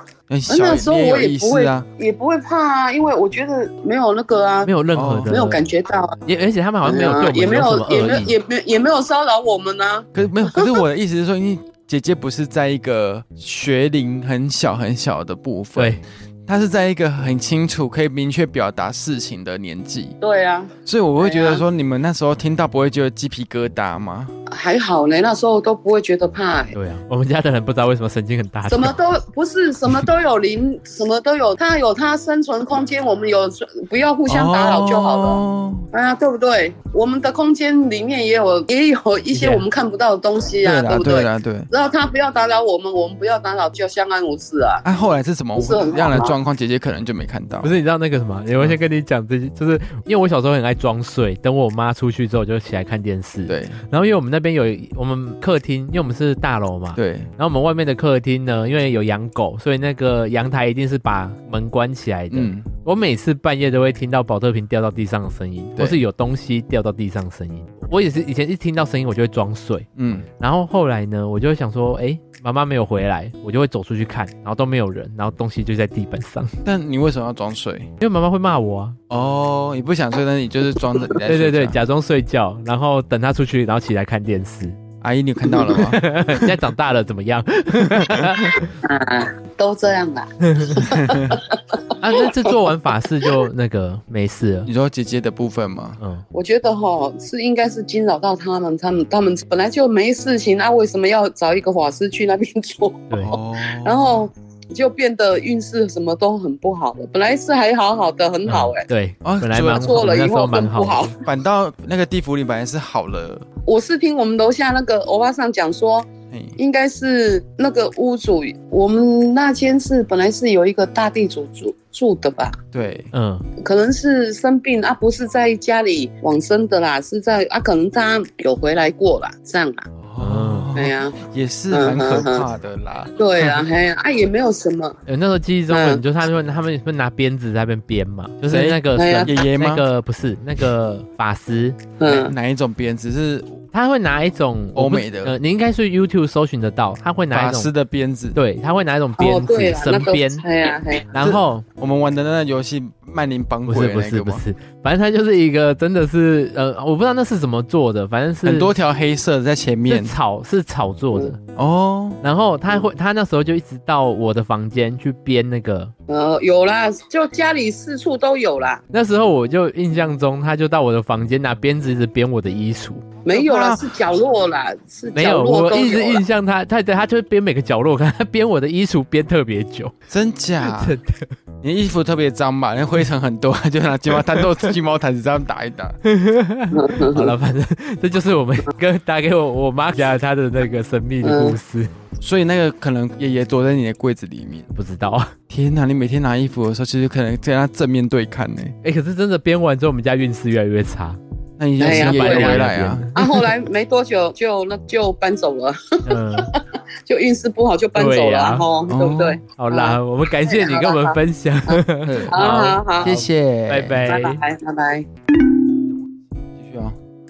那那时小候也我有也意不会思啊，也不会怕啊，因为我觉得没有那个啊没，有任何的，哦没有感觉到啊。也而且他们好像没有对我们啊也没什么有，也没恶有，意。也没有也没有骚扰我们呢、可是没有，可是我的意思是说，因为姐姐不是在一个学龄很小很小的部分，对，他是在一个很清楚、可以明确表达事情的年纪，对啊，所以我会觉对得啊说，你们那时候听到不会觉得鸡皮疙瘩吗？还好呢，那时候都不会觉得怕、欸。对啊，我们家的人不知道为什么神经很大条，什么都不是，什么都有零， 什么都有，他有他生存空间，我们有不要互互相打扰就好了。哦、哎呀，对不对？我们的空间里面也有也有一些对我们看不到的东西对啊，啦，不对对？啦，对。然后他不要打扰我们，我们不要打扰，就相安无事啊。啊，后来是什么不是很好样的吗状况？姐姐可能就没看到。不是，你知道那个什么？我先跟你讲这些，就是因为我小时候很爱装睡，等我妈出去之后我就起来看电视。，对然后因为我们那边有我们客厅，因为我们是大楼嘛，对，然后我们外面的客厅呢，因为有养狗，所以那个阳台一定是把门关起来的。嗯，我每次半夜都会听到保特瓶掉到地上的声音，对或是有东西掉到地上的声音。我也是以前一听到声音我就会装睡，嗯，然后后来呢，我就会想说，哎，妈妈没有回来，我就会走出去看，然后都没有人，然后东西就在地板上， 但你为什么要装睡？因为妈妈会骂我啊。哦，你不想睡，但是你就是装着你 在对对睡对，觉假装睡觉，然后等他出去，然后起来看电视。 阿姨，你有看到了吗？现在长大了怎么样？ 啊，都这样啦。啊，那次做完法事就那个没事了。 你说姐姐的部分吗？嗯，我觉得哈是应该是惊扰到他们，他们他们本来就没事情，那、为什么要找一个法师去那边做？ 嗯对，哦，然后就变得运势什么都很不好了。本来是还好好的，很好哎、嗯对，啊本来做蛮好做了那以时候后蛮更好不的好。反倒那个地府里本来是好了，我是听我们楼下那个欧巴桑讲说，嘿，应该是那个屋主，我们那间是本来是有一个大地主住住的吧，对，嗯，可能是生病啊，不是在家里往生的啦，是在啊，可能他有回来过啦，这样啦，哦，对呀、也是蛮可怕的啦。对 呀、啊，嘿呀，啊也没有什么，有那时候记忆中文，嗯就是他们他们会拿鞭子在那边鞭嘛，就是谁那个哎呀神爷爷那吗？个不是那个法师，哪嗯哪一种鞭子是他会拿一种欧我不美的呃，你应该去 YouTube 搜寻得到，他会拿法一师种，的鞭子？对，他会拿一种哦哎鞭子对啦，那神个鞭，哎呀嘿呀，然后我们玩的那个游戏《曼宁帮不鬼是》不那是个不吗？是，反正他就是一个真的是呃，我不知道那是怎么做的，反正是很多条黑色的在前是面草是草做的，哦，然后他会他那时候就一直到我的房间去编那个。呃有啦，就家里四处都有啦，那时候我就印象中，他就到我的房间拿鞭子一直编我的衣橱，没有啦，啊是角落啦，是没角有，落我都一直有啦印。象他，他他就会编每个角落，看 他编我的衣橱编特别久， 真假？真的。你的衣服特别脏嘛，那灰尘很多，就拿金毛掸豆、金毛掸子这样打一 打。嗯嗯好了，反正这就是我们跟打给我我妈讲她的那个神秘的故事，所以那个可能爷爷躲在你的柜子里面。不知道。啊天哪，你每天拿衣服的时候，其实可能跟他正面对看呢。哎、可是真的编完之后，我们家运势越来越差，那你要哎呀是爷不爷会啊回来啊？啊，后来没多久就那就搬走了，嗯，就运势不好就搬走对啊了，呀然后对不对？好啦，我们感谢你跟我们分享，嗯 对哦好好好，谢谢，拜。拜拜。拜拜拜。继续啊，